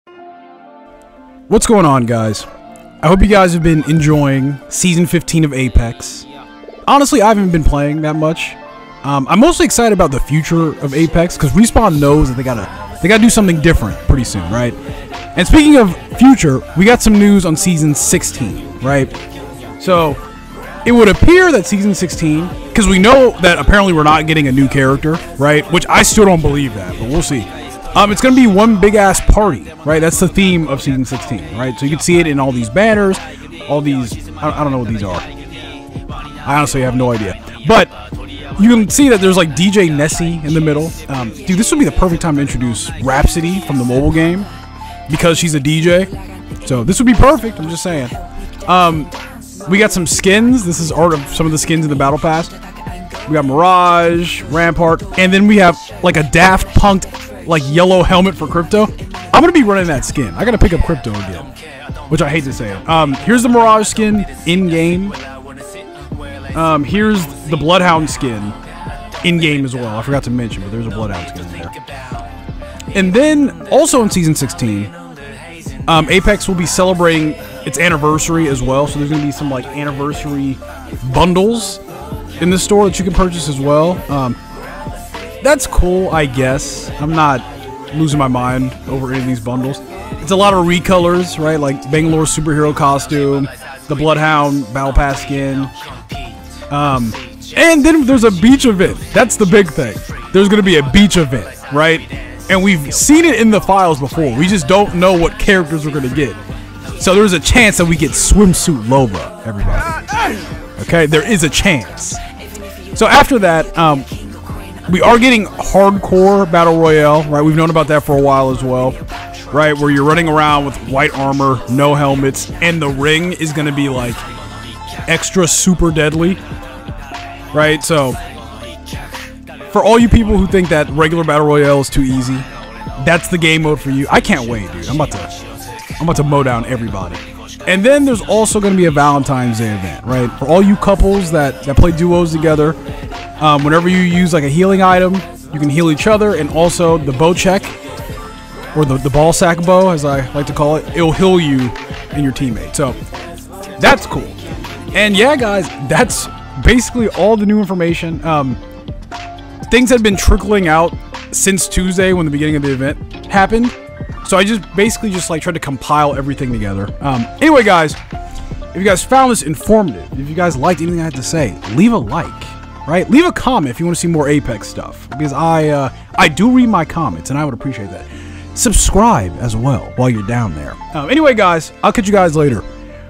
What's going on, guys? I hope you guys have been enjoying Season 15 of Apex. Honestly, I haven't been playing that much. Um, I'm mostly excited about the future of Apex because Respawn knows that they gotta they gotta do something different pretty soon, right? And speaking of future, we got some news on Season 16, right? So it would appear that Season 16, because we know that apparently we're not getting a new character, right? Which I still don't believe that, but we'll see. Um, it's going to be one big ass party, right? That's the theme of season 16, right? So you can see it in all these banners, all these. I, don't know what these are. I honestly have no idea. But you can see that there's like DJ Nessie in the middle. Um, dude, this would be the perfect time to introduce Rhapsody from the mobile game because she's a DJ. So this would be perfect. I'm just saying. Um, we got some skins. This is art of some of the skins in the battle pass. We got Mirage, Rampart, and then we have like a Daft Punk like yellow helmet for crypto. I'm gonna be running that skin. I gotta pick up crypto again, which I hate to say. Um, here's the Mirage skin in game. Um, here's the Bloodhound skin in game as well. I forgot to mention, but there's a Bloodhound skin in there. And then also in season 16, um, Apex will be celebrating its anniversary as well. So there's gonna be some like anniversary bundles in the store that you can purchase as well. Um, that's cool, I guess. I'm not losing my mind over any of these bundles. It's a lot of recolors, right? Like Bangalore superhero costume, the Bloodhound Battle Pass skin. Um, and then there's a beach event. That's the big thing. There's going to be a beach event, right? And we've seen it in the files before. We just don't know what characters we're going to get. So there's a chance that we get swimsuit Loba, everybody. Okay, there is a chance. So after that, um, we are getting hardcore battle royale, right? We've known about that for a while as well, right? Where you're running around with white armor, no helmets, and the ring is going to be like extra super deadly, right? So for all you people who think that regular battle royale is too easy, that's the game mode for you. I can't wait, dude. I'm about to, I'm about to mow down everybody. And then there's also going to be a Valentine's Day event, right? For all you couples that that play duos together, um, whenever you use like a healing item, you can heal each other, and also the Bocek, or the, the ball sack bow, as I like to call it, it'll heal you and your teammate. So that's cool. And yeah, guys, that's basically all the new information. Um, things had been trickling out since Tuesday when the beginning of the event happened. So I just basically just like tried to compile everything together. Um, anyway, guys, if you guys found this informative, if you guys liked anything I had to say, leave a like right? Leave a comment if you want to see more Apex stuff because I uh, I do read my comments and I would appreciate that. Subscribe as well while you're down there. Um, anyway, guys, I'll catch you guys later.